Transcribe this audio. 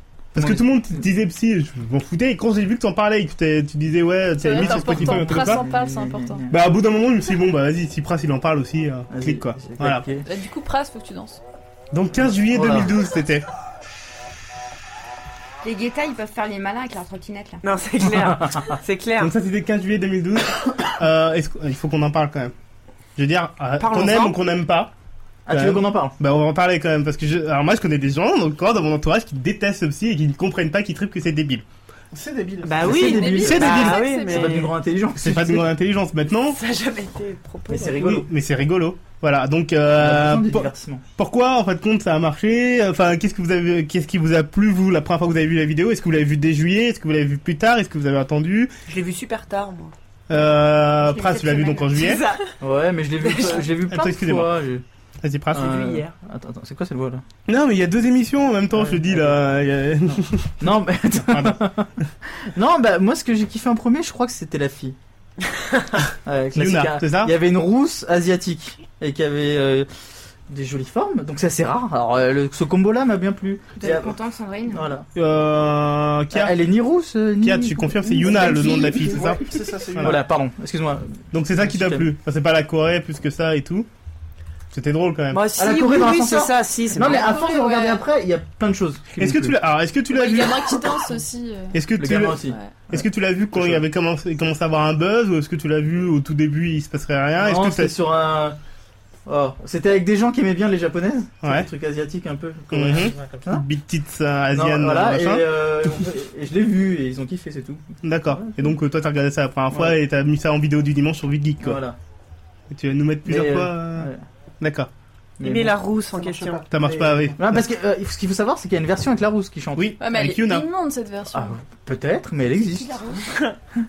Parce que Oui. tout le monde disait psy, je m'en foutais et quand j'ai vu que t'en parlais et que t'es- tu disais ouais, tu C'est l'as vrai, mis c'est sur Spotify important. un truc comme Trace ça. en parle, c'est important. Bah, au bout d'un moment, je me suis dit, bon, bah, vas-y, si Pras il en parle aussi, euh, Vas-y, clique quoi. j'ai Voilà. cliqué. Bah, Du coup, Pras, faut que tu danses. Donc, 15 juillet Voilà. 2012, c'était. Les guettas, ils peuvent faire les malins avec leur trottinette là. Non, c'est clair. C'est clair. Donc ça c'était le 15 juillet 2012. euh, est-ce qu'on- il faut qu'on en parle quand même. Je veux dire, euh, qu'on Parlons-en. aime ou qu'on n'aime pas, Ah, tu veux qu'on en parle bah on va en parler quand même parce que je, alors moi je connais des gens donc encore dans mon entourage qui détestent ce psy et qui ne comprennent pas, qui trippent que c'est débile. C'est débile. Bah C'est oui, débile. C'est Bah débile. oui, C'est mais- C'est pas d'une grande intelligence. C'est pas de mon intelligence maintenant. Ça n'a jamais été Mais proposé. c'est rigolo. Oui, mais c'est rigolo. Voilà donc On a euh, besoin de pour- divertissement. pourquoi en fin de compte ça a marché Enfin qu'est-ce que vous avez, qu'est-ce qui vous a plu vous la première fois que vous avez vu la vidéo Est-ce que vous l'avez vu dès juillet Est-ce que vous l'avez vu plus tard Est-ce que vous avez attendu Je l'ai vu super tard moi. euh, Je l'ai Pras vu tu l'as vu cette donc en juillet. C'est ça. Ouais, mais je l'ai vu, je l'ai vu Attends, plein de excusez-moi. fois. j'ai- Vas-y Pras. Euh, vu hier. Attends, attends, c'est quoi cette voix là Non mais il y a deux émissions en même temps Ouais, je te dis ouais. là. il y a- Non, mais Pardon. non, bah moi ce que j'ai kiffé en premier, je crois que c'était la fille. Ouais, classique, Yuna, hein. c'est ça Il y avait une rousse asiatique et qui avait euh, des jolies formes, donc c'est assez rare. Alors euh, le- ce combo là m'a bien plu. Vous Et, euh, êtes contente, Sandrine Voilà. Euh, Kia, Elle est ni rousse euh, ni. Kia, tu confirmes, c'est Yuna le nom de la fille, c'est ça Ouais, C'est ça, c'est Voilà. Voilà, pardon, excuse-moi. Donc c'est ça qui t'a Je plu. Enfin, c'est pas la Corée plus que ça et tout. C'était drôle quand même. Moi si, la oui, Corée dans oui, c'est l'ascenseur. ça, ah, si. c'est Non, vrai. mais à force de Ouais. regarder après, il y a plein de choses. qui Est-ce que m'ont tu plu. l'as, alors, est-ce que tu l'as Il vu y a un qui danse aussi. euh. Est-ce que Le tu gamin l'as- aussi. Ouais. est-ce que tu l'as vu quand Le il jeu. avait commencé, il commençait à avoir un buzz ou Ah, est-ce que tu l'as vu au tout début il se passerait rien Est-ce Non, que c'était ça- sur un. Oh, c'était avec des gens qui aimaient bien les japonaises Ouais. Un truc asiatique un peu. Mhm. comme ça. Hein Big tits euh, Non, asian, voilà, et, machin. euh, et je l'ai vu et ils ont kiffé, c'est tout. D'accord. Et donc, euh, toi, t'as regardé ça la première fois et t'as mis ça en vidéo du dimanche sur VidGeek, quoi. Voilà. Et tu vas nous mettre plusieurs Mais, euh, fois. euh, ouais. D'accord. Il bon. met la rousse en Ça marche question. pas. Ça marche Mais- pas, oui. Ouais, parce que euh, ce qu'il faut savoir, c'est qu'il y a une version avec la rousse qui chante. Oui, Ouais, mais elle avec est Yuna. immonde cette version. Ah, peut-être, mais elle existe. Ah,